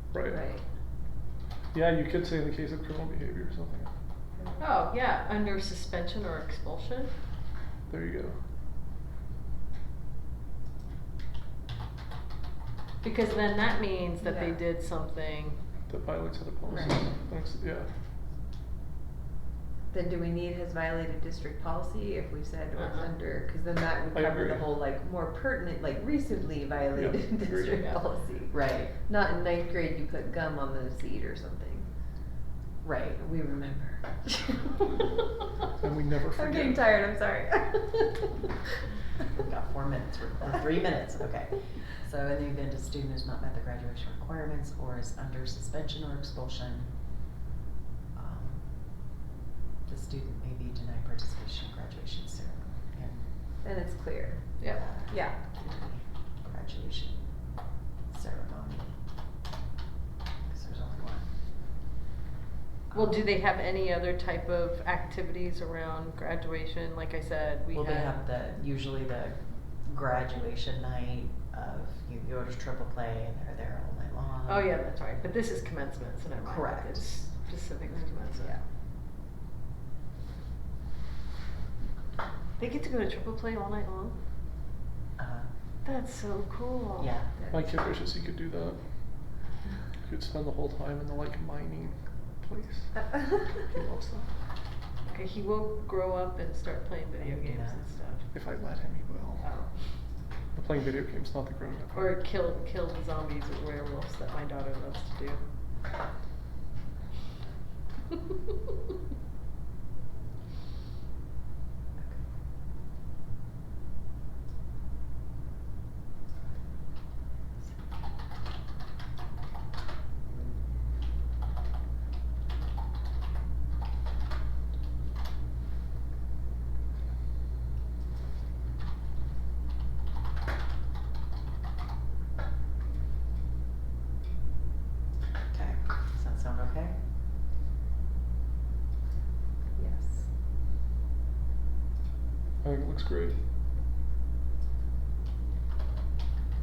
Right. Yeah, you could say in the case of criminal behavior or something. Oh, yeah, under suspension or expulsion. There you go. Because then that means that they Yeah. did something. That violates other policies. Right. Thanks, yeah. Then do we need has violated district policy if we said or it's Uh-uh. under, cause then that would Uh-huh. I cover the agree. whole like more pertinent, like recently violated agreed. district Yeah. policy. Right, not in ninth grade you put gum on the seat or something. Right, we remember. And we never I'm getting forget. tired, I'm sorry. We've got four minutes, or or three minutes, okay. So in the event a student has not met the graduation requirements or is under suspension or expulsion, um, the student may be denied participation in graduation ceremony and. Then it's clear, Yep. uh, yeah. Graduation ceremony. Cause there's only one. Well, Um, do they have any other type of activities around graduation? Like I said, we Well, they had. have um, the, usually the graduation night of, you go to triple play and they're there all night long. Oh, yeah, that's right, but this is commencement, so never mind. Correct. It's specific to commencement. Yeah. They get to go to triple play all night long? Uh, That's so cool. yeah. My kid wishes he could do that. He could spend the whole time in the like mining place. Uh, He loves that. Okay, he will grow up and start playing video Yeah. games and stuff. If I let him, he will. Oh. But playing video games, not the grown up. Or kill kill the zombies or werewolves that my daughter loves to do. Okay, does that sound okay? Yes. I think it looks great.